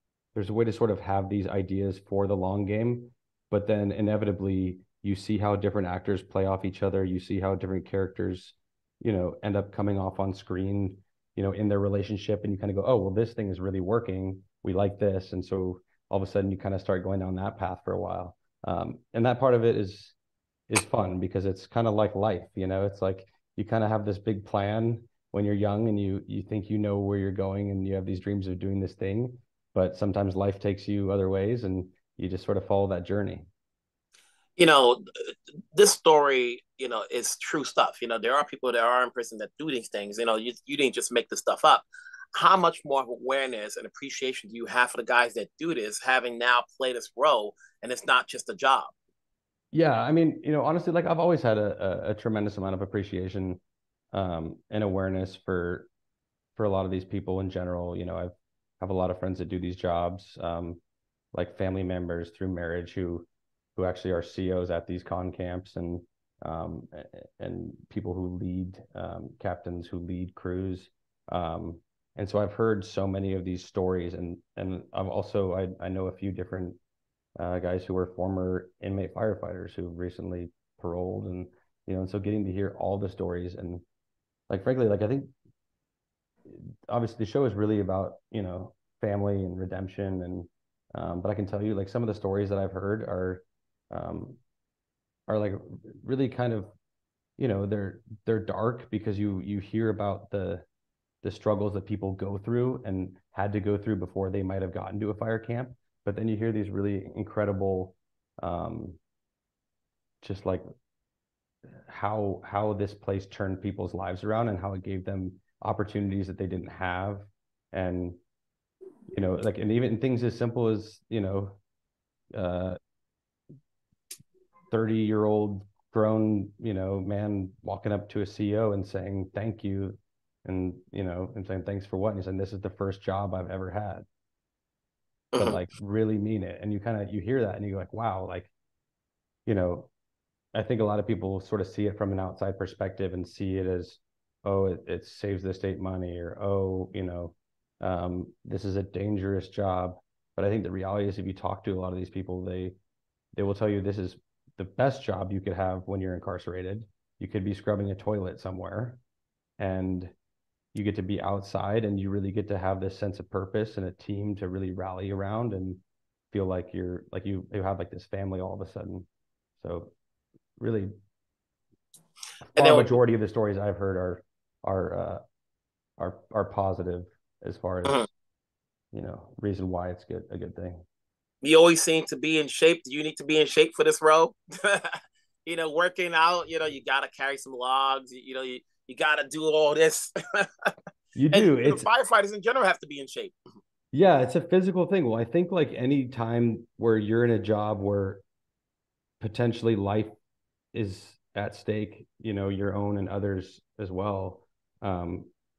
there's a way to sort of have these ideas for the long game, but then inevitably you see how different actors play off each other. You see how different characters, you know, end up coming off on screen, you know, in their relationship, and you kind of go, oh, well, this thing is really working. We like this, and so all of a sudden you kind of start going down that path for a while. Um, and that part of it is is fun because it's kind of like life, you know. It's like you kind of have this big plan when you're young and you you think you know where you're going and you have these dreams of doing this thing but sometimes life takes you other ways and you just sort of follow that journey. You know this story you know is true stuff. You know there are people that are in prison that do these things. You know you, you didn't just make this stuff up. How much more awareness and appreciation do you have for the guys that do this having now played this role and it's not just a job yeah, I mean, you know, honestly, like I've always had a, a, a tremendous amount of appreciation um, and awareness for for a lot of these people in general. You know, I've have a lot of friends that do these jobs, um, like family members through marriage who who actually are CEOs at these con camps and um, and people who lead um, captains who lead crews. Um, and so I've heard so many of these stories, and and I've also I I know a few different uh, guys who were former inmate firefighters who recently paroled and you know and so getting to hear all the stories and like frankly like i think obviously the show is really about you know family and redemption and um, but i can tell you like some of the stories that i've heard are um, are like really kind of you know they're they're dark because you you hear about the the struggles that people go through and had to go through before they might have gotten to a fire camp but then you hear these really incredible um, just like how how this place turned people's lives around and how it gave them opportunities that they didn't have. And you know like and even things as simple as you know uh 30 year old grown you know man walking up to a ceo and saying thank you and you know and saying thanks for what? And he's saying this is the first job i've ever had but like really mean it. And you kind of you hear that and you go like, wow, like, you know, I think a lot of people sort of see it from an outside perspective and see it as, oh, it, it saves the state money or oh, you know, um, this is a dangerous job. but I think the reality is if you talk to a lot of these people, they they will tell you this is the best job you could have when you're incarcerated. You could be scrubbing a toilet somewhere and you get to be outside and you really get to have this sense of purpose and a team to really rally around and feel like you're like you you have like this family all of a sudden. So really and the majority of the stories I've heard are are uh, are are positive as far as uh-huh. you know reason why it's good a good thing. You always seem to be in shape. Do you need to be in shape for this role? you know, working out. You know, you got to carry some logs. You, you know, you you got to do all this. you do. And, it's firefighters in general have to be in shape. Yeah, it's a physical thing. Well, I think like any time where you're in a job where potentially life is at stake, you know, your own and others as well. Um,